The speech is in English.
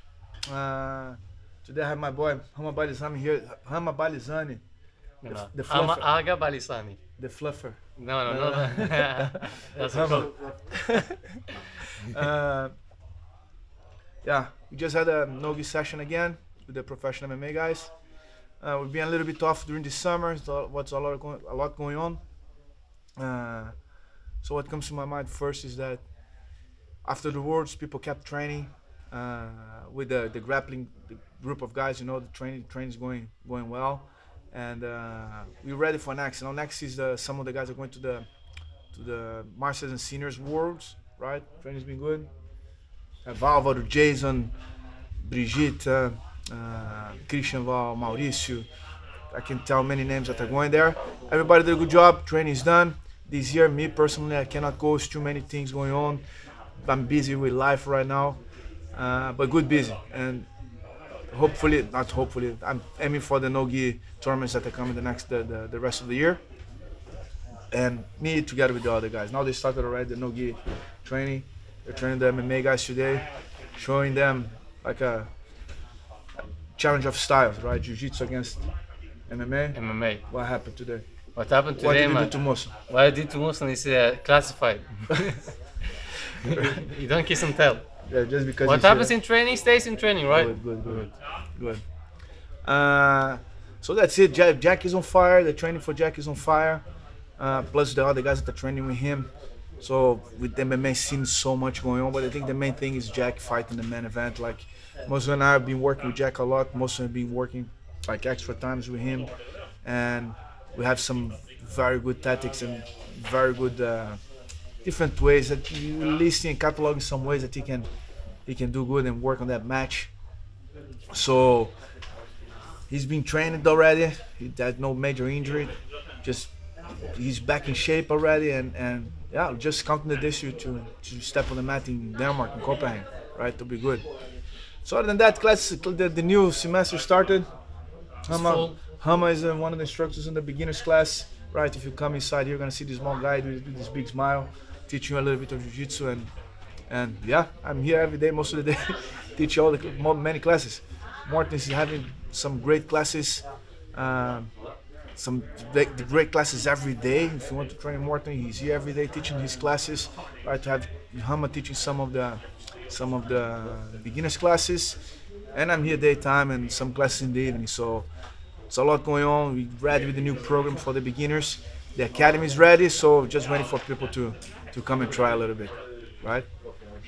Uh, today I have my boy Hama Balizani here. Hama Balizani, No, no. the fluffer. Aga Balisani. the fluffer. No, no, no. no. That's Hama. uh, yeah, we just had a Nogi session again with the professional MMA guys. Uh, we've been a little bit tough during the summer. So what's a lot going, a lot going on. Uh, so what comes to my mind first is that after the worlds, people kept training uh, with the, the grappling the group of guys. You know, the training training's going going well, and uh, we're ready for next. You Now next is some of the guys are going to the to the masters and seniors worlds. Right, training's been good. Uh, Valvaro, Jason, Brigitte, uh, Christian Val, Mauricio. I can tell many names that are going there. Everybody did a good job. Training is done. This year, me personally, I cannot go. Too many things going on. I'm busy with life right now, uh, but good busy. And hopefully, not hopefully, I'm aiming for the Nogi tournaments that are coming the next, the, the, the rest of the year. And me together with the other guys. Now they started already the Nogi training. They're training the MMA guys today, showing them like a challenge of styles, right? Jiu-Jitsu against MMA. MMA. What happened today? What happened today? What did you man? do to Mosso? What I did to Muslim is uh, classified. you don't kiss and tell. Yeah, just because. What happens in training stays in training, right? Good, good, good, good. Uh, so that's it. Jack, Jack is on fire. The training for Jack is on fire. Uh, plus the other guys that are training with him. So with the MMA scene, so much going on. But I think the main thing is Jack fighting the main event. Like Mosso and I have been working with Jack a lot. Mosso have been working like extra times with him, and we have some very good tactics and very good uh, different ways that you listing and cataloging some ways that he can he can do good and work on that match. So he's been trained already. He had no major injury. Just he's back in shape already, and and yeah, just counting the days to to to step on the mat in Denmark in Copenhagen, right? To be good. So other than that, class the, the new semester started. Hama. Hama is uh, one of the instructors in the beginners class, right? If you come inside, you're gonna see this small guy with, this big smile, teaching you a little bit of jiu-jitsu and and yeah, I'm here every day, most of the day, teach all the many classes. Morten is having some great classes, um, some great, great classes every day. If you want to train Morten, he's here every day teaching his classes. Right, to have Hama teaching some of the some of the beginners classes, and I'm here daytime and some classes in the evening. So it's a lot going on. We ready with the new program for the beginners. The academy is ready, so just waiting for people to to come and try a little bit, right?